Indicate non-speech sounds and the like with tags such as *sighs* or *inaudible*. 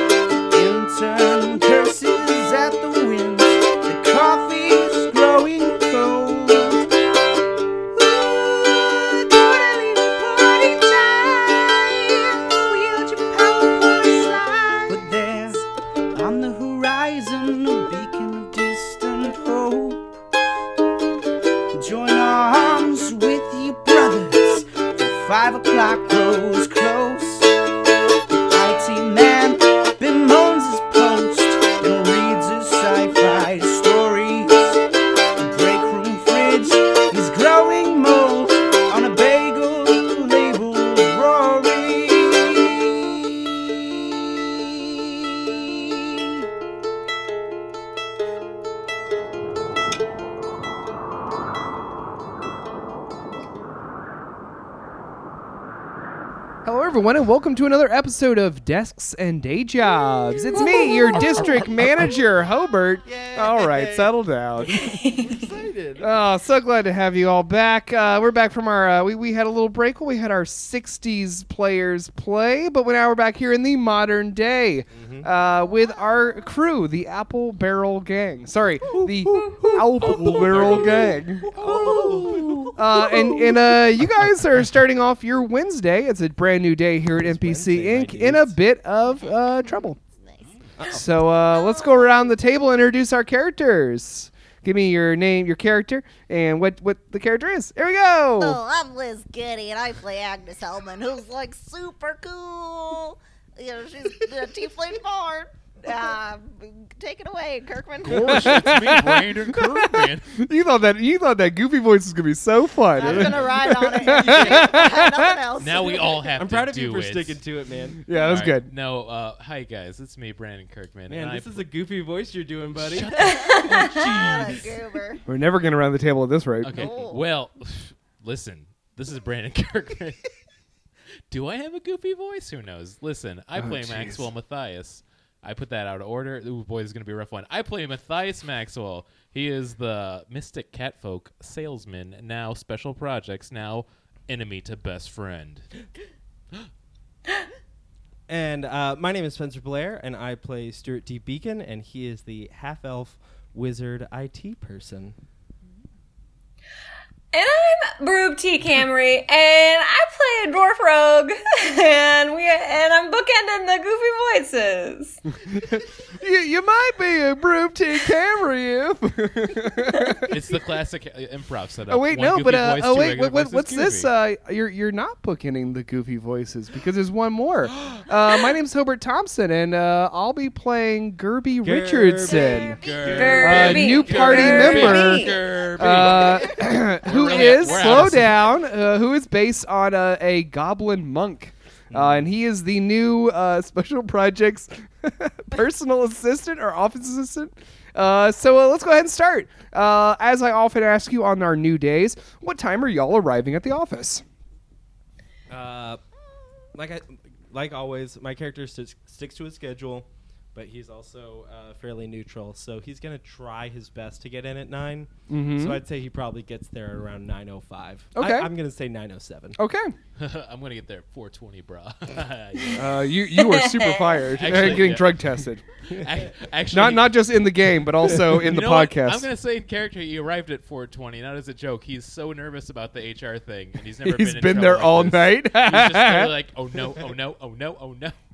Intern curses at the wind. The coffee's growing cold. Ooh, totally party time. Wield your powerful slide. But there, on the horizon, a beacon of distant hope. Join our arms with your brothers. The five o'clock grows close. The IT man bemoans his post and reads his sci-fi stories. The break room fridge is growing mold on a bagel labeled Rory. Hello, everyone, and welcome to another episode of Desks and Day Jobs. It's me, your district manager, Hobart. All right, settle down. Oh, so glad to have you all back. Uh, we're back from our. Uh, we, we had a little break where we had our 60s players play, but now we're back here in the modern day Mm-hmm. uh, with our crew, the Apple Barrel Gang. Sorry, the Apple Barrel Gang. Uh, and and uh, you guys are starting off your Wednesday. It's a brand new day here at NPC Wednesday, my Inc. in a dudes. bit of uh, trouble. So uh, let's go around the table and introduce our characters. Give me your name, your character, and what what the character is. Here we go. Oh, I'm Liz Goody, and I play Agnes Hellman, who's like super cool. You know, she's a *laughs* tiefling bard. Uh, take it away, Kirkman. course, it's me, Brandon Kirkman. You thought that you thought that goofy voice was gonna be so fun. I'm gonna ride on it. Nothing else. *laughs* Now we all have I'm to proud of do you for it. sticking to it, man. *laughs* yeah, that was All right. good. No, uh, hi guys, it's me, Brandon Kirkman. Man, and this I, is a goofy voice you're doing, buddy. *laughs* What a Ah, *laughs* goober. We're never getting around the table at this rate. okay. Oh. Well, *sighs* listen, this is Brandon *laughs* Kirkman. do I have a goofy voice? Who knows? Listen, I play Oh, jeez. Maxwell Matthias. I put that out of order. Ooh, boy, this is gonna be a rough one. I play Matthias Maxwell. He is the Mystic Catfolk salesman. Now special projects. Now enemy to best friend. and uh, my name is Spencer Blair, and I play Stuart D. Beacon, and he is the half elf wizard IT person. And I'm Broob T. Camry, and I play a dwarf rogue, *laughs* and we and I'm bookending the goofy voices. You, you might be a broom team camera if. It's the classic uh, improv setup. *laughs* Oh wait, One no, goofy but uh, voice, oh two wait, regular what, what, voices, what's this? goofy. Uh, you're you're not bookending the goofy voices because there's one *gasps* more. Uh, my name's Hobart Thompson, and uh, I'll be playing Gerby Richardson, Gerby. Uh, new party Gerby. uh, *clears throat* who *laughs* We're out- is we're out slow of- down, uh, who is based on a, a goblin monk, uh, Mm. and he is the new uh, *laughs* special projects *laughs* personal assistant or office assistant. Uh, so uh, let's go ahead and start. Uh, as I often ask you on our new days, what time are y'all arriving at the office? Uh, like I, like always, my character st- sticks to his schedule, but he's also uh, fairly neutral, so he's gonna try his best to get in at 9 So I'd say he probably gets there around nine oh five. Okay. I'm gonna say nine oh seven. Okay. *laughs* I'm gonna get there at 420, *laughs* brah. Uh, you you are *laughs* super fired. Actually, and getting yeah. drug tested. Ac- Actually, Not not just in the game, but also in *laughs* you the know what? podcast. I'm gonna say in character. You arrived at 420. Not as a joke. He's so nervous about the HR thing, and he's *laughs* never He's been. been there all night. He's just *laughs* kinda like, oh no, oh no, oh no, oh no.